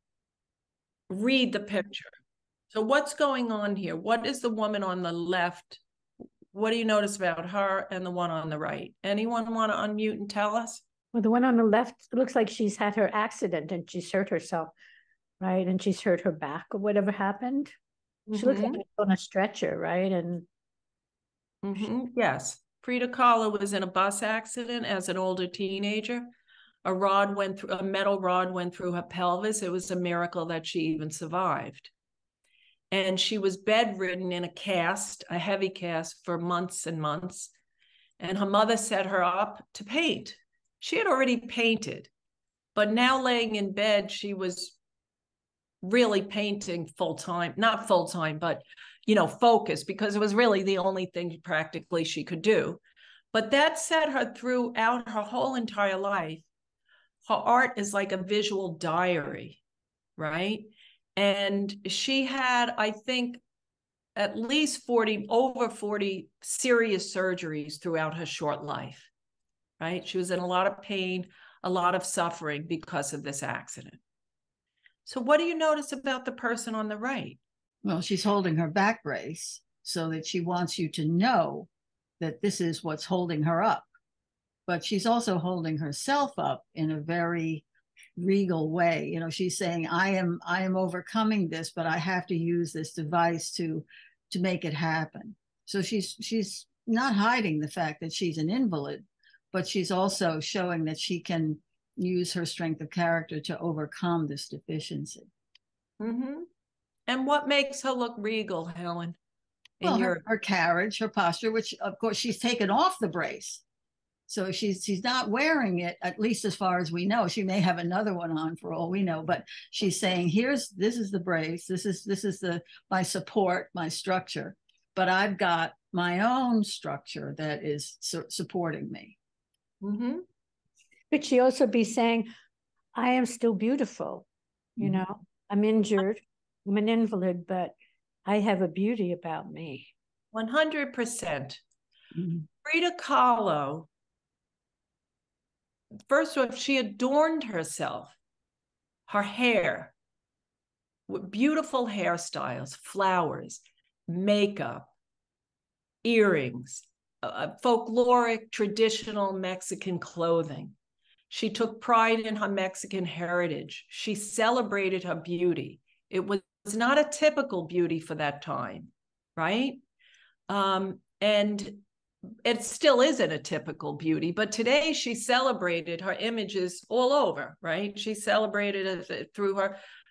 read the picture. So what's going on here? What is the woman on the left what do you notice about her and the one on the right? Anyone want to unmute and tell us? Well, the one on the left looks like she's had her accident and she's hurt herself, right? And she's hurt her back or whatever happened. She looks like Mhm. she's on a stretcher, right? And Mhm, Yes. Frida Kahlo was in a bus accident as an older teenager. A rod went through, a metal rod went through her pelvis. It was a miracle that she even survived. And she was bedridden in a cast, a heavy cast, for months and months. And her mother set her up to paint. She had already painted, but now laying in bed, she was really painting full time, not full time, but you know, focus because it was really the only thing practically she could do. But that set her throughout her whole entire life. Her art is like a visual diary, right? And she had, I think, at least 40, over 40 serious surgeries throughout her short life, right? She was in a lot of pain, a lot of suffering because of this accident. So, what do you notice about the person on the right? Well, she's holding her back brace so that she wants you to know that this is what's holding her up. But she's also holding herself up in a very regal way. You know, she's saying, I am, I am overcoming this, but I have to use this device to to make it happen. So she's she's not hiding the fact that she's an invalid, but she's also showing that she can use her strength of character to overcome this deficiency. Mm-hmm. And what makes her look regal, Helen? In well, your... her, her carriage, her posture, which of course she's taken off the brace. So she's she's not wearing it, at least as far as we know. She may have another one on for all we know, but she's saying, here's this is the brace, this is this is the my support, my structure, but I've got my own structure that is su- supporting me. Mm-hmm. Could she also be saying, I am still beautiful? You mm-hmm. know, I'm injured, I'm an invalid, but I have a beauty about me. 100%. percent mm-hmm. Frida Kahlo first of all, she adorned herself, her hair, with beautiful hairstyles, flowers, makeup, earrings, uh, folkloric, traditional Mexican clothing. She took pride in her Mexican heritage. She celebrated her beauty. It was not a typical beauty for that time, right? Um, and it still isn't a typical beauty, but today she celebrated her images all over, right? She celebrated it uh, through her